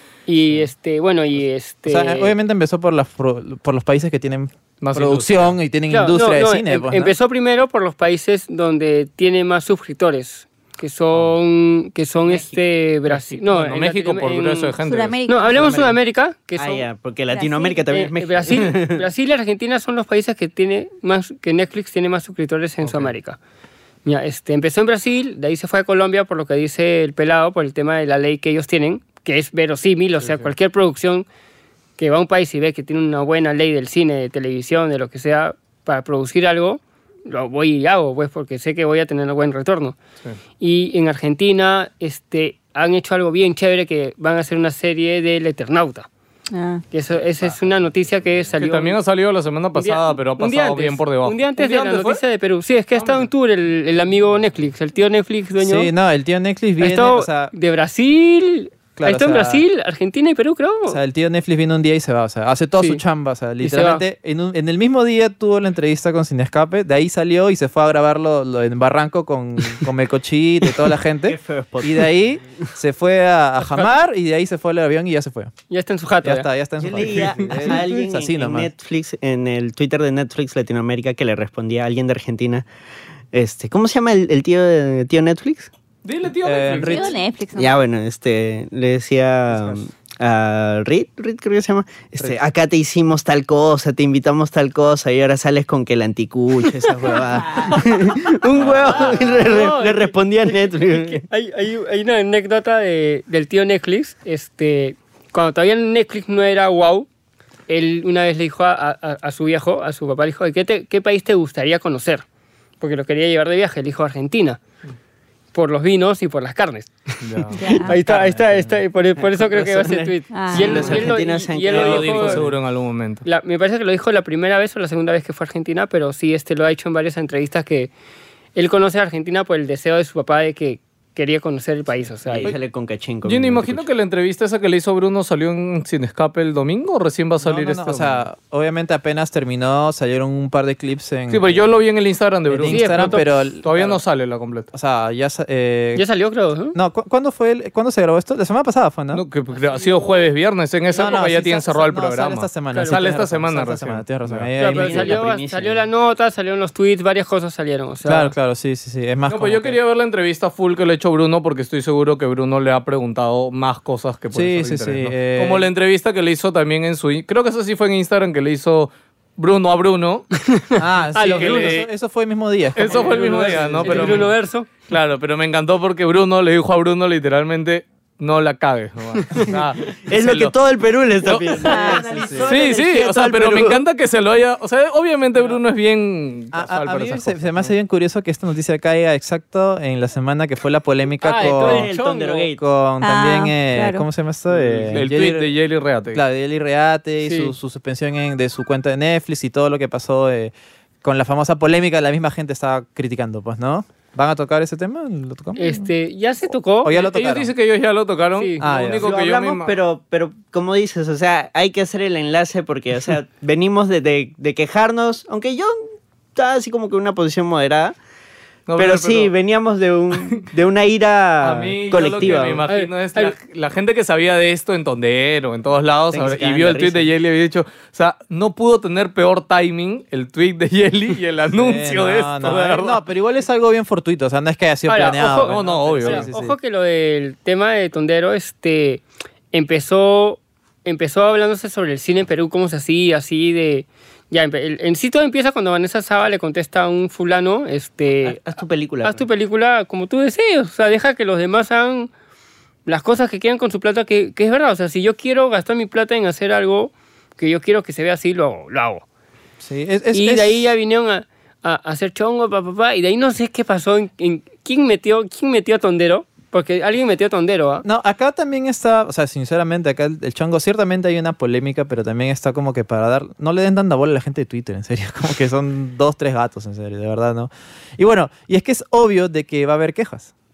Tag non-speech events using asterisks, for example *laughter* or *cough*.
Y este, bueno, y este. O sea, obviamente empezó por, las pro- por los países que tienen Más producción y tienen claro, industria no, no, de cine. em- pues, ¿no? Empezó primero por los países donde tiene más suscriptores, que son, que son este Brasil. No, Bueno, en México por Latinoam- en- grueso de gente. Sudamérica. No, hablemos de Sudamérica, que Ah, son- ya, porque Latinoamérica Eh, también es México. *laughs* Brasil, Brasil y Argentina son los países que tiene más que Netflix tiene más suscriptores en Sudamérica. Ya, este, empezó en Brasil, de ahí se fue a Colombia por lo que dice el pelado, por el tema de la ley que ellos tienen, que es verosímil, o sea, cualquier producción que va a un país y ve que tiene una buena ley del cine, de televisión, de lo que sea, para producir algo, lo voy y hago, pues, porque sé que voy a tener un buen retorno. Y en Argentina este, han hecho algo bien chévere, que van a hacer una serie del Eternauta. Ah. Que eso, esa es una noticia que Que salió. también ha salido la semana un día- pasada, pero ha un día pasado antes, bien por debajo. Un día antes ¿Un día de la antes fue? noticia de Perú. Sí, es que ha estado en tour el, el amigo Netflix, el tío Netflix dueño. Sí, no, el tío Netflix ha viene, estado o sea, de Brasil. Claro, ha estado o en sea- Brasil, Argentina y Perú, creo. o sea, el tío Netflix viene un día y se va, o sea, hace toda Sí. su chamba, o sea, Y se va. literalmente en, un- en el mismo día tuvo la entrevista con Sin Escape, de ahí salió y se fue a grabarlo lo, en Barranco con, con Melcochita y toda la Qué *laughs* gente, feo spot. y de ahí se fue a, a Jamar y de ahí se fue al avión y ya se fue. ya está en su jato. Ya ya. está, ya está en su Yo país. leía a alguien Es en, así en nomás. Netflix, en el Twitter de Netflix Latinoamérica, que le respondía a alguien de Argentina. Este, ¿Cómo se llama el, el tío de tío Netflix? Dile, tío. Eh, Netflix. Ritz. Digo Netflix, ¿no? Ya, bueno, este, le decía um, a Reed, Reed creo que se llama, este, acá te hicimos tal cosa, te invitamos tal cosa, y ahora sales con que el anticucho, *laughs* esas huevadas. *laughs* Un Ah. huevo le, No, le- le respondía a Netflix. Hay, hay- hay una anécdota de- del tío Netflix. Este, cuando todavía Netflix no era wow, él una vez le dijo a, a- a su viejo, a su papá, le dijo, "Oye, ¿qué, te- qué país te gustaría conocer? Porque lo quería llevar de viaje, le dijo Argentina. Por los vinos y por las carnes. Ya. *laughs* Ahí está, ahí está, está, y Por, por eso creo que va a ser razones. tweet. Ah. Y él- Los y él lo- argentinos se han y él Ya lo quedado dijo con- seguro en algún momento. la- me parece que lo dijo la primera vez o la segunda vez que fue a Argentina, pero sí este, lo ha hecho en varias entrevistas que él conoce a Argentina por el deseo de su papá de que quería conocer el país. O sea, Ahí sale con cachín. con Yo el ni imagino que la entrevista esa que le hizo Bruno salió en Sin Escape el domingo o recién va a No, no, salir este no, esta. este, o sea, obviamente apenas terminó, salieron un par de clips en, Sí, pero yo lo vi en el Instagram de en Bruno. Sí, Instagram, pronto- pero... Todavía no sale la completa. O sea, ya... sa- eh, ya salió creo, ¿no? No, ¿cu- ¿cuándo fue el- cuándo se grabó esto? La semana pasada fue, ¿no? No, que que ha sido jueves, viernes. En esa No, no, época ya sí, tienen sa- cerrado el no, programa. Sale esta semana. Claro, sí, sale tienes esta razón, semana sale esta recién. semana, tienes razón. Ya. Ahí- Claro, ahí pero me- salió, la primicia. salió la nota, salieron los tweets, varias cosas salieron. O sea, Claro, claro, sí, sí, sí. Es más No, Ah, como pues yo que- quería ver la entrevista full que le ha hecho Bruno porque estoy seguro que Bruno le ha preguntado más cosas que por eso Sí, le sí, sí, interesa, ¿no? eh. Como la entrevista que le hizo también en su... in- Creo que eso sí fue en Instagram que le hizo Bruno a *laughs* Bruno. *laughs* Ah, Ah, sí, los que Brunos. eso, eso fue el mismo día. es como- eso fue el mismo día, ¿no? El Pero Bruno Verso. Claro, pero me encantó porque Bruno le dijo a Bruno literalmente, no la cagues. nomás". O *laughs* sea, Es lo se que todo el Perú le está *laughs* pidiendo. Sí, sí, o sea, pero me encanta que se lo haya... O sea, obviamente Bruno es bien... Ah, A, a- casual a para mí esas se, cosas, se me ¿no? hace bien curioso que esta noticia caiga exacto en la semana que fue la polémica Ah, con, entonces- El Thundergate. con Ah, también, eh, claro. ¿cómo se llama esto? Eh, El Jelly- tweet de Jelly Reate. Claro, de Eli Reate y Sí. su, su suspensión en- de su cuenta de Netflix y todo lo que pasó eh, con la famosa polémica, la misma gente estaba criticando, pues, ¿no? ¿Van a tocar ese tema? ¿Lo tocamos? Este, ya se tocó. O ya lo Ellos tocaron. dicen que ellos ya lo tocaron. Sí. Ah, lo ya. único Lo que yo me hablamos, ima- pero, pero como dices, o sea, hay que hacer el enlace porque, o *laughs* sea, venimos de, de- de quejarnos, aunque yo estaba así como que en una posición moderada, No, pero, sí, veníamos de, un, de una *laughs* A ira mí yo colectiva. lo que me imagino Ay, es la, ay. la gente que sabía de esto en Tondero, en todos lados, Tengo que ahora- cagar y vio de el tweet risa. de Jelly y había dicho, o sea, no pudo tener peor timing el tweet de Jelly y el Sí, anuncio no, de esto. no, de eh, verdad. no, pero igual es algo bien fortuito, o sea, no es que haya sido Ahora, planeado. ojo- pues, no, no, obvio. Sí, Ahora, sí, sí. Ojo que lo del tema de Tondero, este, empezó, empezó hablándose sobre el cine en Perú, cómo se hacía, así de... Ya, empe- el, el sitio empieza cuando Vanessa Saba le contesta a un fulano, Ah, este, Haz tu película. haz tu película como tú desees, o sea, deja que los demás hagan las cosas que quieran con su plata, que, que es verdad, o sea, si yo quiero gastar mi plata en hacer algo que yo quiero que se vea así, lo hago, lo hago. Sí, es- es- y de es- ahí ya vinieron a, a- a hacer chongo, papá, y de ahí no sé qué pasó, en, en- quién, metió, quién metió a Tondero, porque alguien metió a Tondero, ¿ah? No, acá también está, o sea, sinceramente, acá el, el chongo, ciertamente hay una polémica, pero también está como que para dar, no le den tanta bola a la gente de Twitter, en serio, *laughs* como que son dos, tres gatos, en serio, de verdad, ¿no? Y bueno, y es que es obvio de que va a haber quejas.